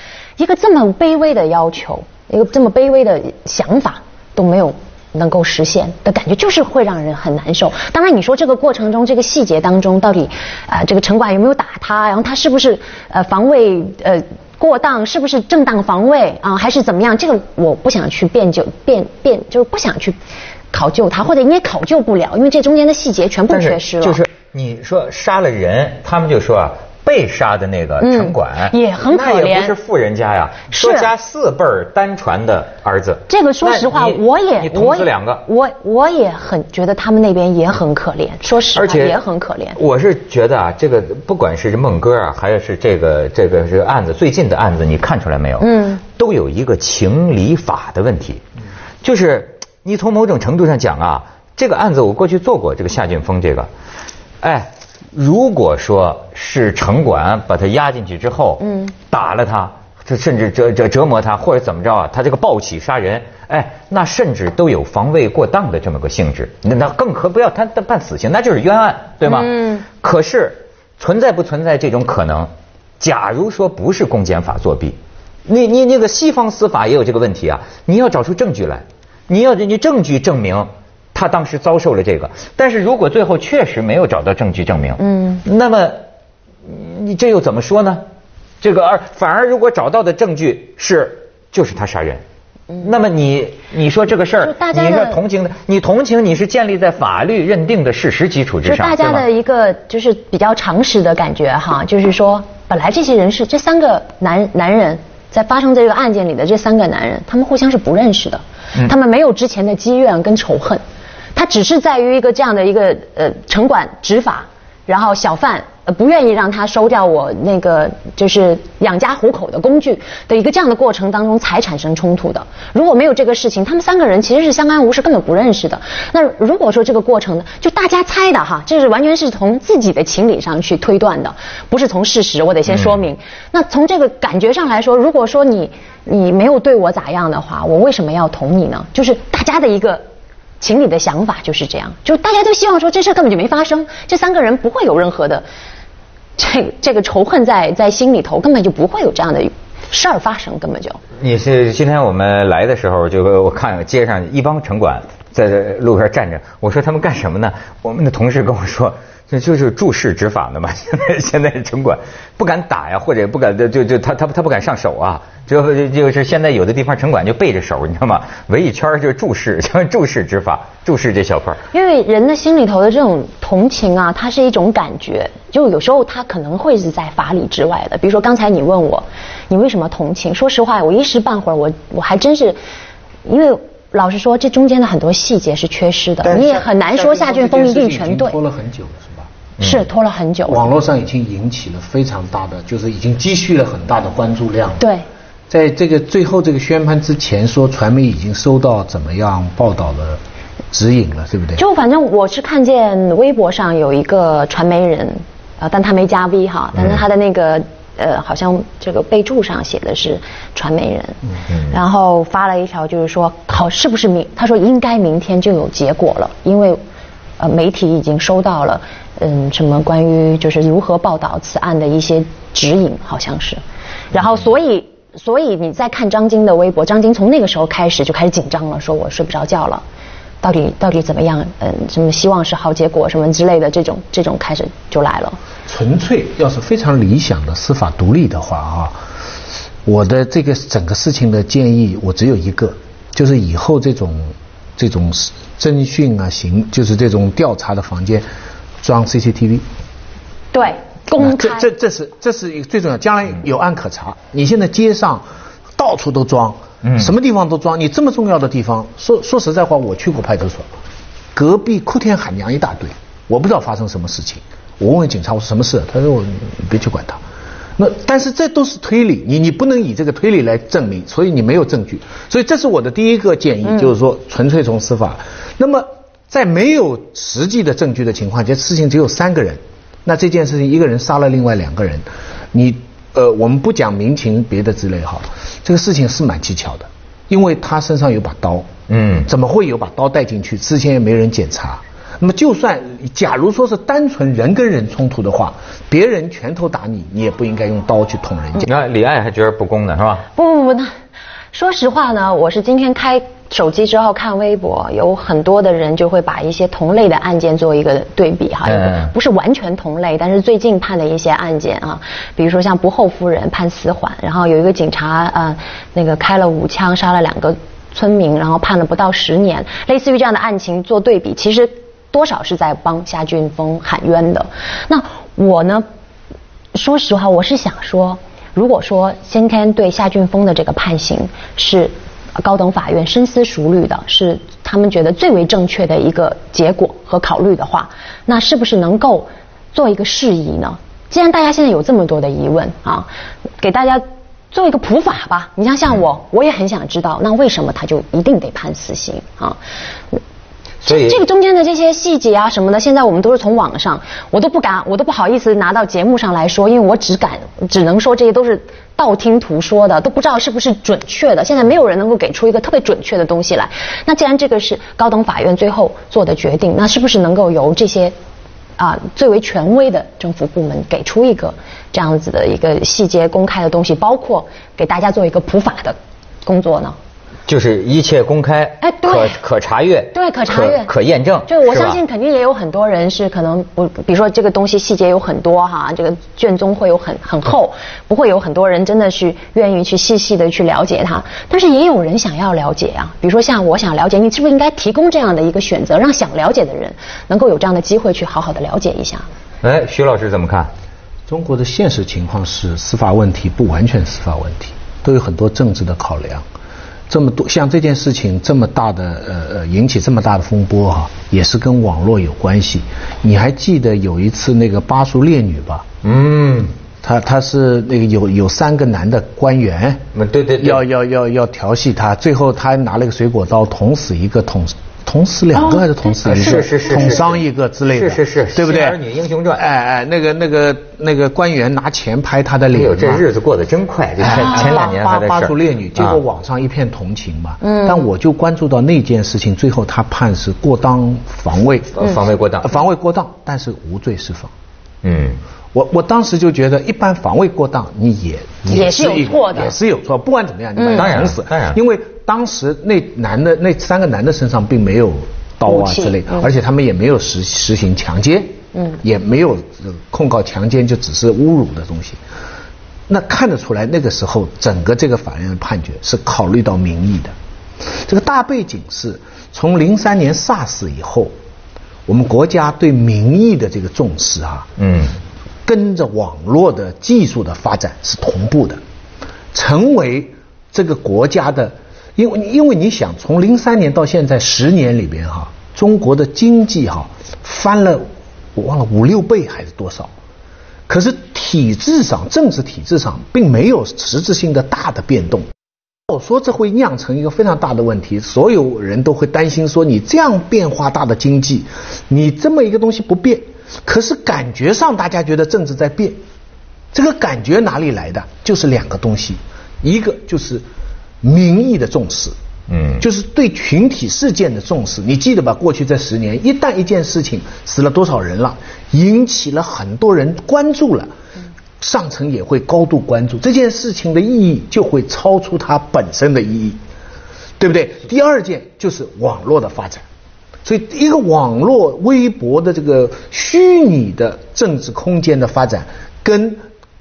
一个这么卑微的要求，一个这么卑微的想法都没有能够实现的感觉，就是会让人很难受。当然，你说这个过程中，这个细节当中，到底啊、呃这个城管有没有打他，然后他是不是呃防卫呃过当，是不是正当防卫啊、还是怎么样？这个我不想去辩就辩辩，就是不想去考究他，或者你也考究不了，因为这中间的细节全部缺失了。就是你说杀了人，他们就说啊。被杀的那个城管、嗯也很可怜。那也不是富人家呀，是。说家四辈儿单传的儿子。这个说实话，我也你捅我也死两个，我我也很觉得他们那边也很可怜，说实话而且也很可怜。我是觉得啊，这个不管是孟哥啊，还是这个这个这个案子，最近的案子，你看出来没有？嗯，都有一个情理法的问题，就是你从某种程度上讲啊，这个案子我过去做过这个夏俊峰这个，哎，如果说是城管把他押进去之后，嗯，打了他。这甚至折折折磨他，或者怎么着啊？他这个暴起杀人，哎，那甚至都有防卫过当的这么个性质。那那更可不要他他判死刑，那就是冤案，对吗？嗯。可是存在不存在这种可能？假如说不是公检法作弊，你你那个西方司法也有这个问题啊，你要找出证据来，你要你证据证明他当时遭受了这个。但是如果最后确实没有找到证据证明，嗯，那么你这又怎么说呢？这个而反而如果找到的证据是就是他杀人。那么你你说这个事儿你的是同情的，你同情你是建立在法律认定的事实基础之上，对吗大家的一个就是比较常识的感觉哈，就是说本来这些人是这三个男男人在发生这个案件里的这三个男人，他们互相是不认识的，嗯他们没有之前的积怨跟仇恨，他只是在于一个这样的一个呃城管执法，然后小贩呃不愿意让他收掉我那个就是养家糊口的工具的一个这样的过程当中才产生冲突的。如果没有这个事情，他们三个人其实是相安无事，根本不认识的。那如果说这个过程呢，就大家猜的哈，这是完全是从自己的情理上去推断的，不是从事实。我得先说明。那从这个感觉上来说，如果说你你没有对我咋样的话，我为什么要捅你呢？就是大家的一个。情理的想法就是这样，就大家都希望说这事根本就没发生，这三个人不会有任何的这个这个仇恨在在心里头，根本就不会有这样的事儿发生，根本就。你是今天我们来的时候，就我看街上一帮城管在这路边站着，我说他们干什么呢？我们的同事跟我说，这就是注视执法的嘛。现在现在城管不敢打呀，或者不敢就就他他他不敢上手啊，就就是现在有的地方城管就背着手，你知道吗？围一圈就是注视，就注视执 法，注视这小块儿。因为人的心里头的这种同情啊，它是一种感觉，就有时候它可能会是在法理之外的。比如说刚才你问我，你为什么同情？说实话，我一时半会儿我我还真是，因为老实说，这中间的很多细节是缺失的，你也很难说夏俊峰一定全对拖，了很久了，是拖了很久。网络上已经引起了非常大的，就是已经积蓄了很大的关注量。对，在这个最后这个宣判之前，说传媒已经收到怎么样报道的指引了，对不对？就反正我是看见微博上有一个传媒人，啊，但他没加 V 哈，但是他的那个呃，好像这个备注上写的是传媒人嗯，然后发了一条就是说，好是不是明？他说应该明天就有结果了，因为呃媒体已经收到了嗯什么关于就是如何报道此案的一些指引，好像是，然后所以。所以你在看张晶的微博，张晶从那个时候开始就开始紧张了，说我睡不着觉了，到底到底怎么样？嗯，什么希望是好结果什么之类的，这种这种开始就来了。纯粹要是非常理想的司法独立的话啊，我的这个整个事情的建议我只有一个，就是以后这种这种侦讯啊、行就是这种调查的房间装 CCTV。对，公这开。这这是这是一个最重要，将来有案可查。你现在街上到处都装，嗯什么地方都装。你这么重要的地方，说说实在话，我去过派出所，隔壁哭天喊娘一大堆，我不知道发生什么事情。我问问警察，我说什么事？他说我你别去管他。那但是这都是推理，你你不能以这个推理来证明，所以你没有证据。所以这是我的第一个建议，就是说纯粹从司法。那么在没有实际的证据的情况下，事情只有三个人，那这件事情一个人杀了另外两个人，你呃我们不讲民情别的之类哈，这个事情是蛮蹊跷的，因为他身上有把刀，嗯，怎么会有把刀带进去？之前也没人检查。那么，就算假如说是单纯人跟人冲突的话，别人拳头打你，你也不应该用刀去捅人家。你看李艾还觉得不公呢，是吧？不不不，那说实话呢，我是今天开手机之后看微博，有很多的人就会把一些同类的案件做一个对比哈，不是完全同类，但是最近判的一些案件啊，比如说像不后夫人判死缓，然后有一个警察啊，那个开了五枪杀了两个村民，然后判了不到十年，类似于这样的案情做对比，其实。多少是在帮夏俊峰喊冤的？那我呢？说实话，我是想说，如果说今天对夏俊峰的这个判刑是高等法院深思熟虑的，是他们觉得最为正确的一个结果和考虑的话，那是不是能够做一个释疑呢？既然大家现在有这么多的疑问啊，给大家做一个普法吧。你像像我，我也很想知道，那为什么他就一定得判死刑啊？所以这个中间的这些细节啊什么的，现在我们都是从网上，我都不敢，我都不好意思拿到节目上来说，因为我只敢，只能说这些都是道听途说的，都不知道是不是准确的。现在没有人能够给出一个特别准确的东西来。那既然这个是高等法院最后做的决定，那是不是能够由这些啊最为权威的政府部门给出一个这样子的一个细节公开的东西，包括给大家做一个普法的工作呢？就是一切公开，哎，可可查阅，对，可查阅，可验证。就我相信，肯定也有很多人是可能不，比如说这个东西细节有很多哈，这个卷宗会有很很厚，不会有很多人真的是愿意去细细的去了解它。但是也有人想要了解啊，比如说像我想了解，你是不是应该提供这样的一个选择，让想了解的人能够有这样的机会去好好的了解一下？哎，徐老师怎么看？中国的现实情况是，司法问题不完全司法问题，都有很多政治的考量。这么多像这件事情这么大的呃呃引起这么大的风波哈，也是跟网络有关系。你还记得有一次那个巴蜀烈女吧？嗯，她她是那个有有三个男的官员，对对，要要要要调戏她，最后她拿了个水果刀捅死一个捅。捅死两个还是捅死一个？是是是，捅伤一个之类的，是是是，对不对？儿女英雄传。哎哎，那个那个那个官员拿钱拍他的脸。哎呦，这日子过得真快！前前两年还在八八烈女，结果网上一片同情嘛。嗯。但我就关注到那件事情，最后他判是过当防卫，防卫过当，防卫过当，但是无罪释放。嗯。我我当时就觉得，一般防卫过当，你也也是有错的，也是有错。不管怎么样，你把他捅死，因为当时那男的那三个男的身上并没有刀啊之类，而且他们也没有实实行强奸，嗯，也没有控告强奸，就只是侮辱的东西。那看得出来，那个时候整个这个法院的判决是考虑到民意的。这个大背景是从零三年 SARS 以后，我们国家对民意的这个重视啊，嗯。跟着网络的技术的发展是同步的，成为这个国家的，因为因为你想从零三年到现在十年里边哈，中国的经济哈翻了我忘了五六倍还是多少，可是体制上政治体制上并没有实质性的大的变动，我说这会酿成一个非常大的问题，所有人都会担心说你这样变化大的经济，你这么一个东西不变。可是感觉上，大家觉得政治在变，这个感觉哪里来的？就是两个东西，一个就是民意的重视，嗯，就是对群体事件的重视。你记得吧？过去这十年，一旦一件事情死了多少人了，引起了很多人关注了，上层也会高度关注这件事情的意义，就会超出它本身的意义，对不对？第二件就是网络的发展。所以，一个网络、微博的这个虚拟的政治空间的发展，跟